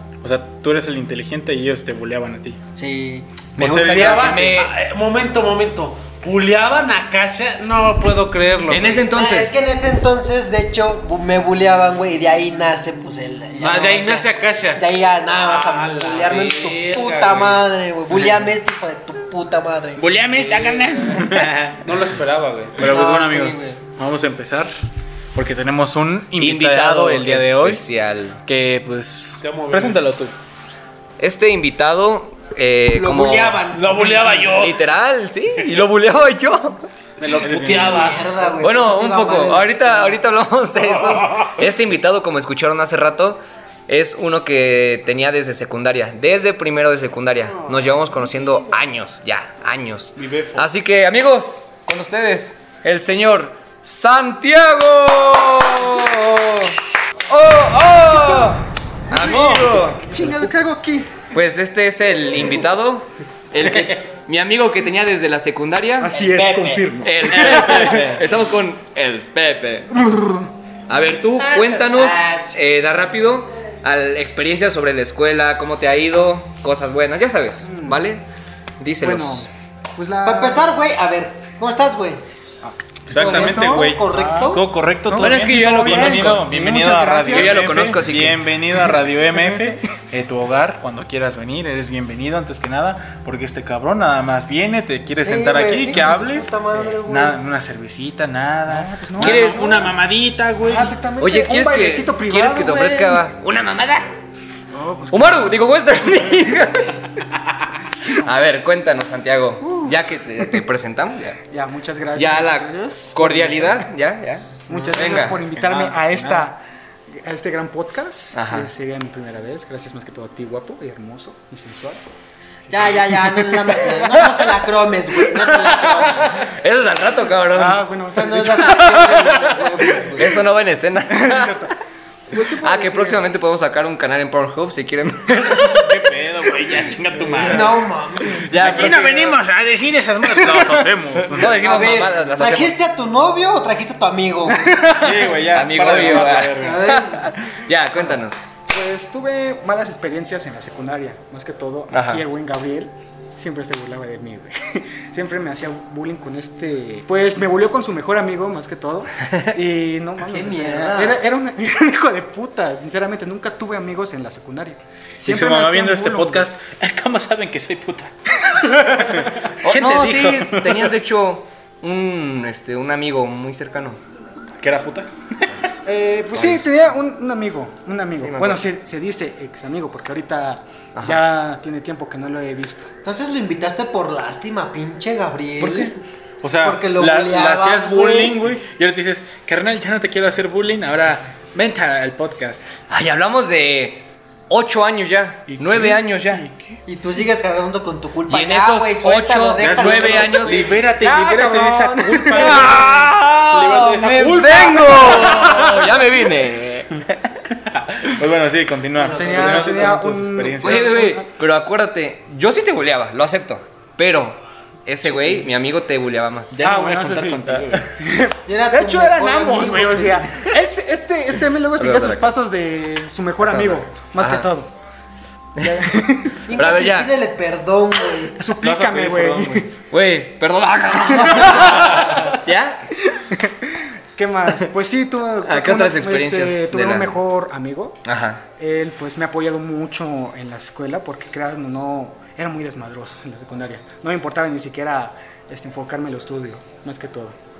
O sea, tú eres el inteligente y ellos te buleaban a ti. Sí. Me Por ser gustaría. diabante. me- Ah, eh, momento, momento. ¿Puleaban a Akashi? No puedo creerlo. En ese Ah, es entonces. que en ese entonces, de hecho, bu- me bulleaban, güey, y de ahí nace, pues, el... ya Ah, no de ahí más, nace ya- Akashi. De ahí ya nada más Ah, a la bullearme en tu verga, puta güey. madre, güey. Bulleame este hijo de tu puta madre. ¡Buleame esta carnal! No lo esperaba, güey. Pero pues No, Ah, bueno sí, amigos, güey. vamos a empezar porque tenemos un invitado, el día de hoy Especial. que pues Te amo, preséntalo tú. Este invitado. eh, Lo como- bulleaban. Lo buleaba yo. Literal, sí. Y lo buleaba yo. Me lo puteaba. Mierda, güey. Bueno, Eso te un iba poco. mal en la Ahorita, escuela. ahorita hablamos de eso. Este invitado, como escucharon hace rato, es uno que tenía desde secundaria, desde primero de secundaria. Nos llevamos conociendo años, ya, años. Mi befo. Así que, amigos, con ustedes, el señor Santiago. ¡Oh, oh! Amigo. ¿Qué chingado que hago aquí? Pues este es el invitado, el que, mi amigo que tenía desde la Ah, secundaria. Así es, Eh, confirmo. El Pepe. Estamos con el Pepe. A ver, tú cuéntanos eh, da rápido al experiencia sobre la escuela, cómo te ha ido, cosas buenas, ya sabes, ¿vale? Díselos. Bueno, pues la. Para empezar, güey, a ver, ¿cómo estás, güey? Exactamente, ¿Todo güey. ¿Correcto? Todo correcto, No, todo bueno, es bien. que yo ya lo bienvenido, conozco. bienvenido muchas a gracias. Radio Yo ya lo MF. conozco, así que- Bienvenido a Radio MF, eh, tu hogar, cuando quieras venir, eres bienvenido antes que nada, porque este cabrón nada más viene, te quiere Sí, sentar güey, aquí, sí, que hijo de su hables, puta madre, eh, güey. nada, una cervecita, nada. Ah, pues no. ¿Quieres Ah, una mamadita, güey? Ah, exactamente, Oye, un ¿quieres que, bailecito privado, ¿quieres que te güey. pues, ofrezca una mamada? Umaru, digo Western. A ver, cuéntanos, Santiago. Ya que te, te presentamos, ya. Ya, muchas gracias. Ya la Gracias. cordialidad, ya, ya. Muchas Venga. gracias por invitarme nada, a es que esta a este gran podcast. Ajá. Eh, Sería mi primera vez. Gracias más que todo a ti, guapo, y hermoso y sensual. Ya, ya, ya, no, la- no, no se la cromes, güey, no se la cromes. Eso es al rato, cabrón. Ah, bueno, O sea, no de es hecho, la sección de los huevos, güey. Eso no va en escena. pues, ¿qué puedo ah, que decir? próximamente podemos sacar un canal en Pornhub si quieren. ¿Qué pedo, güey? Ya chinga tu madre. No mames. ya, Aquí no venimos a decir esas madres, las hacemos. No decimos A ver, mamadas, las hacemos. ¿trajiste a tu novio o trajiste a tu amigo? güey? Sí, güey, ya. Amigo para de mío, llevarla, va. verga. A ver, Ya, cuéntanos. Pues tuve malas experiencias en la secundaria, más que todo. Ajá. Aquí el buen Gabriel siempre se burlaba de mí, güey. Siempre me hacía bullying con este. Pues me volvió con su mejor amigo, más que todo. Y no mames. ¡Qué o sea, mierda! Era, era un, era un hijo de puta, sinceramente. Nunca tuve amigos en la secundaria. Si su me mamá hacían viendo este bullying, podcast, ¿cómo saben que soy puta? Oh, ¿Quién no, te dijo? sí, tenías de hecho un, este, un amigo muy cercano. ¿Que era puta? güey. Eh, pues sí, tenía un, un amigo, un amigo. me bueno, acuerdo. se, se dice ex amigo, porque ahorita ya tiene tiempo que no lo he visto. Entonces lo invitaste por lástima, pinche Gabriel. ¿Por qué? O sea, Porque lo la, la buleabas, hacías güey. bullying, güey. Y ahora te dices, carnal, ya no te quiero hacer bullying, ahora vente al podcast. Ay, hablamos de 8 años ya, ¿Y 9 qué? años ya. Y tú sigues cargando con tu culpa. Y en Ya, esos güey, suéltalo, ocho, déjalo, nueve güey. años- Libérate, Ah, libérate de esa cabrón. culpa. ¡Ah! Libérate de esa ¡Me culpa. vengo! ¡Ya me vine! Pues bueno, sí, continúa. tenía- Continúa pues, con tenía tus un- experiencias. Güey, güey, pero acuérdate, yo sí te buleaba, lo acepto. Pero ese güey, mi amigo, te buleaba más. Ya Ah, no voy a bueno, eso juntar sí. contigo, güey. Y era De tu hecho, eran mejor ambos, amigo, güey. O sea, es- este, este men luego seguía Otra, sus otra. pasos de su mejor Otra, amigo, otra. más que Ajá. todo. Inca, Pero a ver, te ya. Pídele perdón, güey. Vas a pedir Suplícame, güey. perdón, güey. Güey, perdón. ¿Ya? ¿Qué más? Pues sí, tuve, Ah, ¿qué otras experiencias este, tuve de la- un mejor amigo. Ajá. Él pues me ha apoyado mucho en la escuela porque crean o no, era muy desmadroso en la secundaria. No me importaba ni siquiera este, enfocarme en lo estudio, más que todo.